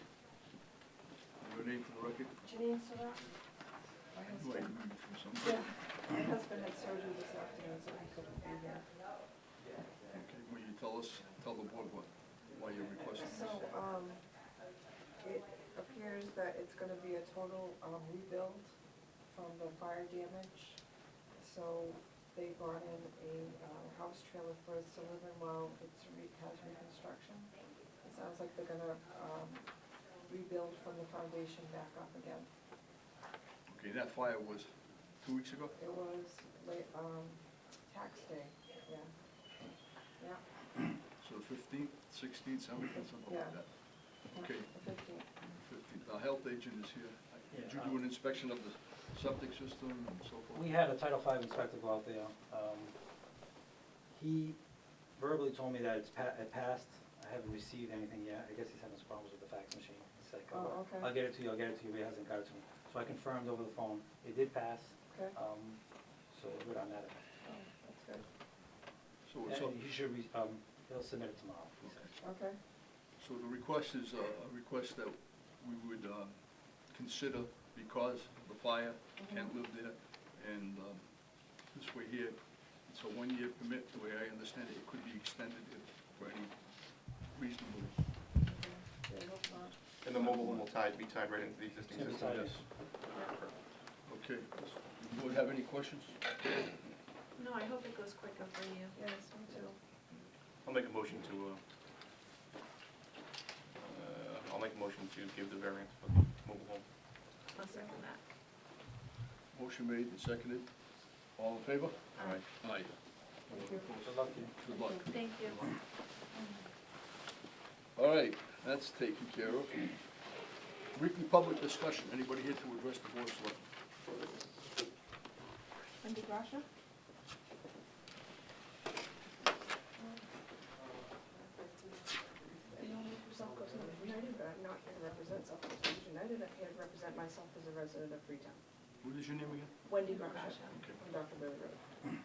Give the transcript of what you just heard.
Your name for the record? Janine Surratt, my Wait, husband. from somebody. Yeah, my husband had surgery this afternoon, so he couldn't be here. Okay, will you tell us, tell the board what, why you're requesting So, this? um, it appears that it's gonna be a total, um, rebuild from the fire damage. So they brought in a, uh, house trailer for us to live in while it's re, has reconstruction. It sounds like they're gonna, um, rebuild from the foundation back up again. Okay, that fire was two weeks ago? It was late, um, tax day, yeah. Yeah, So fifteenth, sixteenth, seventeenth, something like Yeah. that. Okay, the fifteenth. fifteenth, the health agent is here. Did you Yeah, do um, an inspection of the septic system and so forth? We had a Title V inspector go out there. Um, He verbally told me that it's pa- it passed. I haven't received anything yet. I guess he's having some problems with the fax machine. He's like, Oh, "I'll- okay. I'll get it to you, I'll get it to you, but he hasn't got it to me. So I confirmed over the phone, it did pass, Okay, Uh. oh, um, so we're good on that. that's good, So it's up, And he should, re- um, he'll submit it tomorrow, he said. okay, so the request is uh, a request that we would um, consider because of the fire, Mm-hmm. can't live there. And um, this way here, it's a one-year permit, the way I understand it, it could be extended if, for any reasonable. yeah, hope not. And the mobile one will tie, be tied right into the existing It's gonna be system? tied in. Okay, do you have any questions? No, I hope it goes quicker for you. Yes, me too. I'll make a motion to, uh, uh, I'll make a motion to give the variance for the mobile home. I'll second that. Motion made and seconded. All in favor? Aye. Aye. Thank you. Good luck to you. Good luck. Thank you. All right, that's taken care of. Weekly public discussion, anybody here to address the board of selectmen? Wendy Grasha? The only South Coast Neighbors United, but I'm not here to represent South Coast Neighbors United, I'm here to represent myself as a resident of Freetown. What is your name again? Wendy Grasha, Okay. from Dr. Billy Road.